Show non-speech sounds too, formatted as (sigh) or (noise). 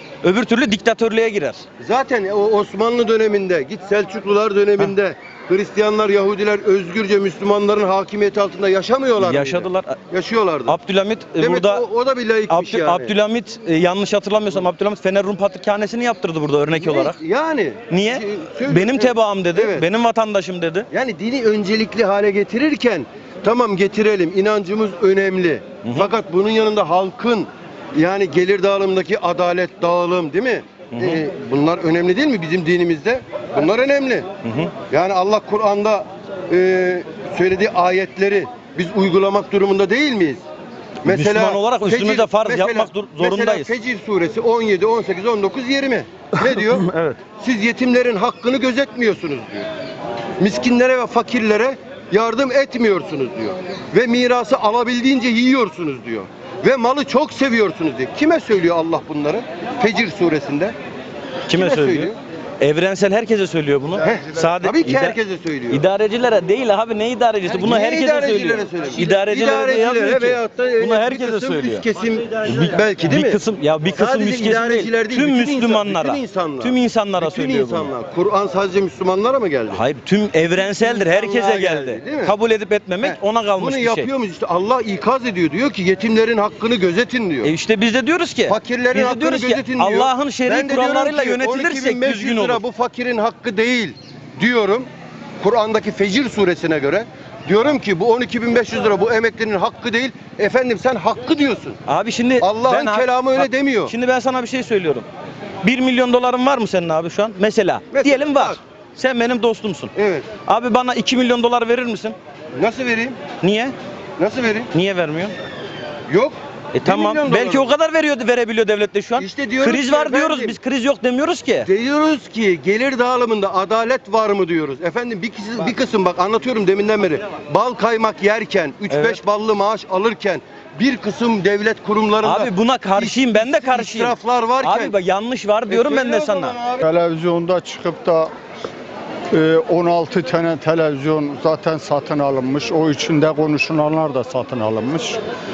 Öbür türlü diktatörlüğe girer. Zaten o Osmanlı döneminde, git Selçuklular döneminde Hristiyanlar, Yahudiler özgürce Müslümanların hakimiyeti altında yaşamıyorlar mıydı? Yaşadılar. Yaşıyorlardı. Abdülhamit e, Demek burada o, o da bir laikmiş Abdü- yani. Abdülhamit e, yanlış hatırlamıyorsam Abdülhamit Fener Rum Patrikhanesi'ni yaptırdı burada örnek Ne? olarak. Yani. Niye? Şey- söyle- Benim evet. tebaam dedi. Evet. Benim vatandaşım dedi. Yani dini öncelikli hale getirirken tamam getirelim inancımız önemli. Hı hı. Fakat bunun yanında halkın yani gelir dağılımındaki adalet dağılım değil mi? Hı. Ee, bunlar önemli değil mi bizim dinimizde? Bunlar önemli. Hı hı. Yani Allah Kur'an'da e, söylediği ayetleri biz uygulamak durumunda değil miyiz? Müslüman olarak üstümüze farz yapmak dur- zorundayız. Mesela Fecir suresi 17, 18, 19, 20. Ne diyor? (laughs) Evet. Siz yetimlerin hakkını gözetmiyorsunuz diyor. Miskinlere ve fakirlere yardım etmiyorsunuz diyor. Ve mirası alabildiğince yiyorsunuz diyor. Ve malı çok seviyorsunuz diyor. Kime söylüyor Allah bunları? Fecir suresinde. Kime, Kime söylüyor? söylüyor? Evrensel herkese söylüyor bunu. Sade Tabii ki ida- herkese söylüyor. İdarecilere değil abi ne idarecisi? Bunu Niye herkese idarecilere söylüyor. söylüyor? İdarecilere, de yazmıyor ki. veyahut da Bunu bir herkese kısım söylüyor. Üst kesim belki değil bir mi? kısım ya bir kısım Sadece üst kesim idareciler değil. değil, Tüm bütün insan- Müslümanlara. bütün insanlar. Tüm insanlara Bütün söylüyor bunu. insanlar. Kur'an sadece Müslümanlara mı geldi? Hayır tüm evrenseldir. Herkese İnsanlığa geldi. geldi, değil mi? Kabul edip etmemek Heh, ona kalmış Bunu bir şey. yapıyor muyuz işte Allah ikaz ediyor diyor ki yetimlerin hakkını gözetin diyor. E işte biz de diyoruz ki Fakirlerin biz de hakkını diyoruz ki gözetin diyor. Allah'ın şer'i Ben de diyorum kurallarıyla ki, yönetilirsek 12.500 düzgün lira bu fakirin hakkı değil diyorum. Kur'an'daki Fecir suresine göre diyorum ki bu 12.500 lira bu emeklinin hakkı değil. Efendim sen hakkı diyorsun. Abi şimdi Allah'ın ben- kelamı öyle Bak, demiyor. Şimdi ben sana bir şey söylüyorum. 1 milyon doların var mı senin abi şu an? Mesela. Mesela, Diyelim var. var. Sen benim dostumsun. Evet. Abi bana 2 milyon dolar verir misin? Nasıl vereyim? Niye? Nasıl vereyim? Niye vermiyorsun? Yok. E tamam. milyon Belki dolar. o kadar veriyordu verebiliyor devlet de şu an. İşte diyoruz kriz ki var efendim- diyoruz. Biz kriz yok demiyoruz ki. Diyoruz ki gelir dağılımında adalet var mı diyoruz. Efendim bir kısım, bir kısım bak anlatıyorum deminden beri. Bal kaymak yerken, 3-5 Evet. ballı maaş alırken bir kısım devlet kurumlarında Abi buna karşıyım. Ben de karşıyım. israflar varken Abi bak yanlış var diyorum E ben de söyle o sana. zaman abi. Televizyonda çıkıp da e, 16 tane televizyon zaten satın alınmış. O içinde konuşulanlar da satın alınmış.